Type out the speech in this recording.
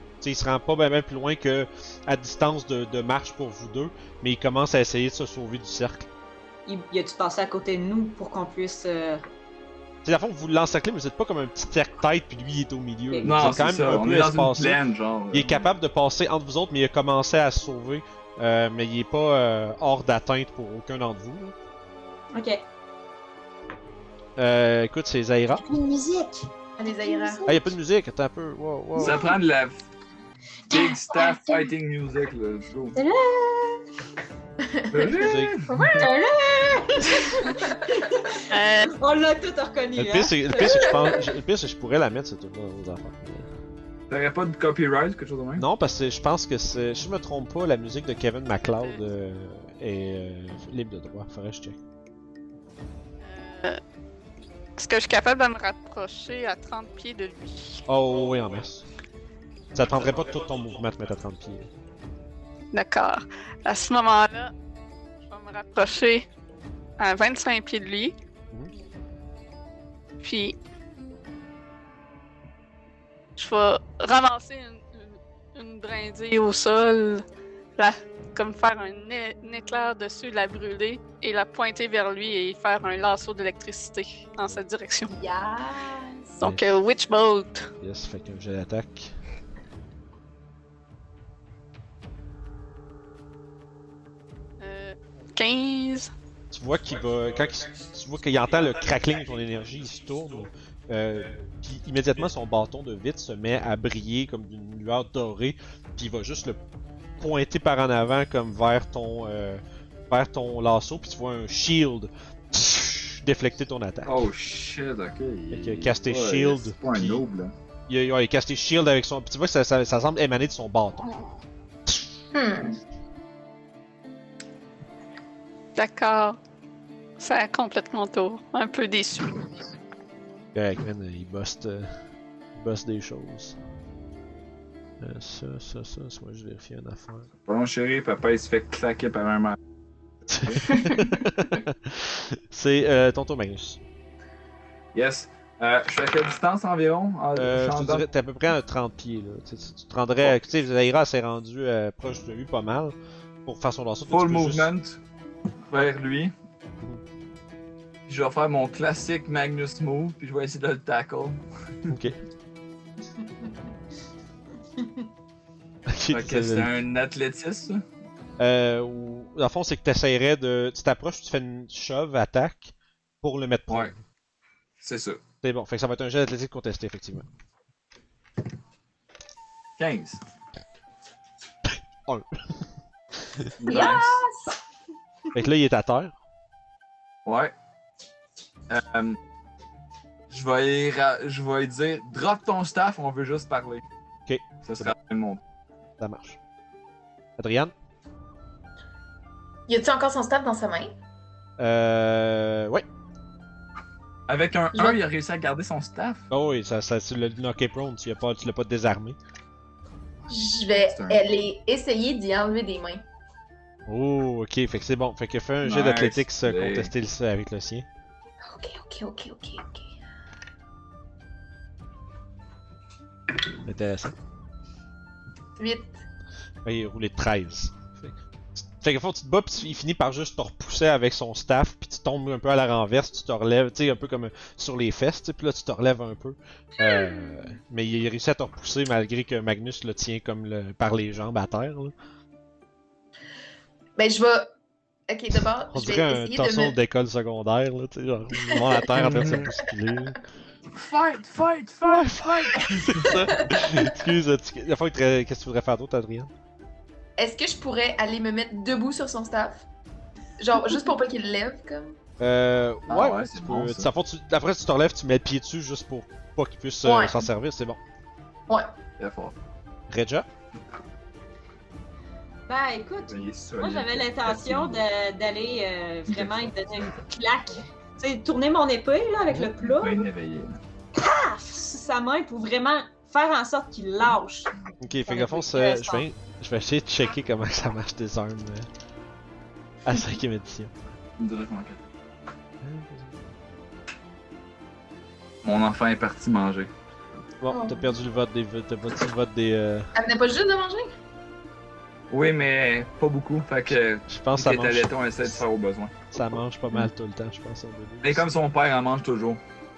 sais, il se rend pas bien plus loin que à distance de, de marche pour vous deux, mais il commence à essayer de se sauver du cercle. Il, y a-tu passé à côté de nous pour qu'on puisse. euh, Tu sais, à fond, vous l'encerclez, mais vous êtes pas comme un petit cercle tête, puis lui il est au milieu. Non, êtes quand c'est même ça. un On peu est dans une plaine, genre. Il est capable de passer entre vous autres, mais il a commencé à se sauver. Euh, mais il est pas euh, hors d'atteinte pour aucun d'entre vous. là. Ok. Euh, écoute, c'est Zaira. Une musique! Allez, Zaira. Ah, y a pas de musique, attends un peu. Wow, wow. Ça prend de la big staff fighting music, là. Let's go. Euh, On l'a tout reconnu, Le pire, c'est le pire, c'est que je pourrais la mettre, cette dans nos affaires. T'aurais pas de copyright ou quelque chose de même? Non, parce que je pense que c'est. Si je me trompe pas, la musique de Kevin MacLeod euh, est euh, libre de droit. Faudrait que je check. Est-ce que je suis capable de me rapprocher à 30 pieds de lui? Oh oui, en masse. Ça prendrait pas tout ton mouvement de te mettre à 30 pieds. D'accord. À ce moment-là, je vais me rapprocher à 25 pieds de lui. Puis, je vais ramasser une, une, une brindille au sol, comme faire un, éclair dessus, la brûler et la pointer vers lui et faire un lasso d'électricité dans cette direction. Yes! Donc, euh, Witch Bolt. Yes, fait qu'un jet d'attaque. Euh, 15. Tu vois qu'il va. Quand il- tu vois qu'il entend le crackling de ton énergie, il se tourne. Euh, puis immédiatement son bâton de vite se met à briller comme d'une lueur dorée. Puis il va juste le pointer par en avant comme vers ton euh, vers ton lasso. Puis tu vois un shield déflecter ton attaque. Oh shit, ok. Il- caster ouais, shield, C'est pas un. Il a, il a casté shield avec son. Tu vois que ça, ça, ça semble émaner de son bâton. Hmm. D'accord. Ça a complètement tour. Un peu déçu. Correct, man, il buste, euh, il buste des choses. Euh, ça, ça, ça, ça, moi je vérifie une affaire. Pardon, chérie, papa il se fait claquer par un mal. C'est euh, ton tour, Magnus. Yes. Euh, je suis à quelle distance environ? En- Euh, je te changeant- dirais, t'es à peu près à 30 pieds, là. Tu, sais, tu- tu te rendrais, tu sais, Zaira s'est rendu euh, proche de lui pas mal. Pour faire son toi, Full juste- movement vers lui. Puis je vais faire mon classique Magnus move, puis je vais essayer de le tackle. Ok. C'est un athlétisme. Euh, ou, dans le fond, c'est que t'essayerais de. Tu t'approches, tu fais une shove, attaque, pour le mettre prone. Ouais. C'est ça. C'est bon, fait que ça va être un jet d'athlétique contesté, effectivement. 15. Un. Nice. Fait que là, il est à terre. Ouais. Euh, je vais je vais dire drop ton staff, on veut juste parler. Ok. Ça sera mon. Ça marche. Adriane? Y a-tu encore son staff dans sa main? Euh. Ouais. Avec un Je 1, vais- il a réussi à garder son staff? Oh oui, ça, ça, tu l'as knocké prone, tu l'as pas, tu l'as pas désarmé. Je vais C'est un- aller essayer d'y enlever des mains. Oh, ok, fait que c'est bon. Fait que fais un jet Nice d'athlétique play. contester le ça avec le sien. Ok, ok, ok, ok, ok. Intéressant. 8. Ouais, il a roulé 13. Fait, fait que, faut que tu te bats, puis il finit par juste te repousser avec son staff, puis tu tombes un peu à la renverse, tu te relèves, tu sais, un peu comme euh, sur les fesses, puis là tu te relèves un peu. Euh, mais il a réussi à te repousser malgré que Magnus le tient comme le, par les jambes à terre. Là. Ben, je vais. Ok, d'abord, On je vais dirait un de me. d'école secondaire, là, tu sais, genre, à terre en train de se bousculer. Fight, fight, fight, fight! C'est ça. Excuse, tu- la fois qu'est-ce que tu voudrais faire d'autre, Adrien? Est-ce que je pourrais aller me mettre debout sur son staff? Genre, juste pour pas qu'il lève, comme? Euh, ouais, Ah ouais, ouais, c'est bon, peux. ça. tu- tu- après, tu te relèves, tu mets le pied dessus juste pour pas qu'il puisse euh, Ouais. s'en servir, c'est bon. Très fort. Reja? Ben écoute, moi j'avais l'intention de- d'aller euh, vraiment lui donner une claque. Sais, tourner mon épée là, avec le plat, paf, sur sa main pour vraiment faire en sorte qu'il lâche. Ok, fait le fond, je vais, je vais essayer de checker comment ça marche des armes euh, à 5ème édition. Mon enfant est parti manger. Bon, Oh. t'as perdu le vote des. T'as pas le vote des. euh, Elle venait pas juste de manger? Oui, mais pas beaucoup. Fait que. Je pense que ça mange, essaie de faire au besoin. ça mange pas mal tout le temps, je pense. au. Mais comme son père en mange toujours.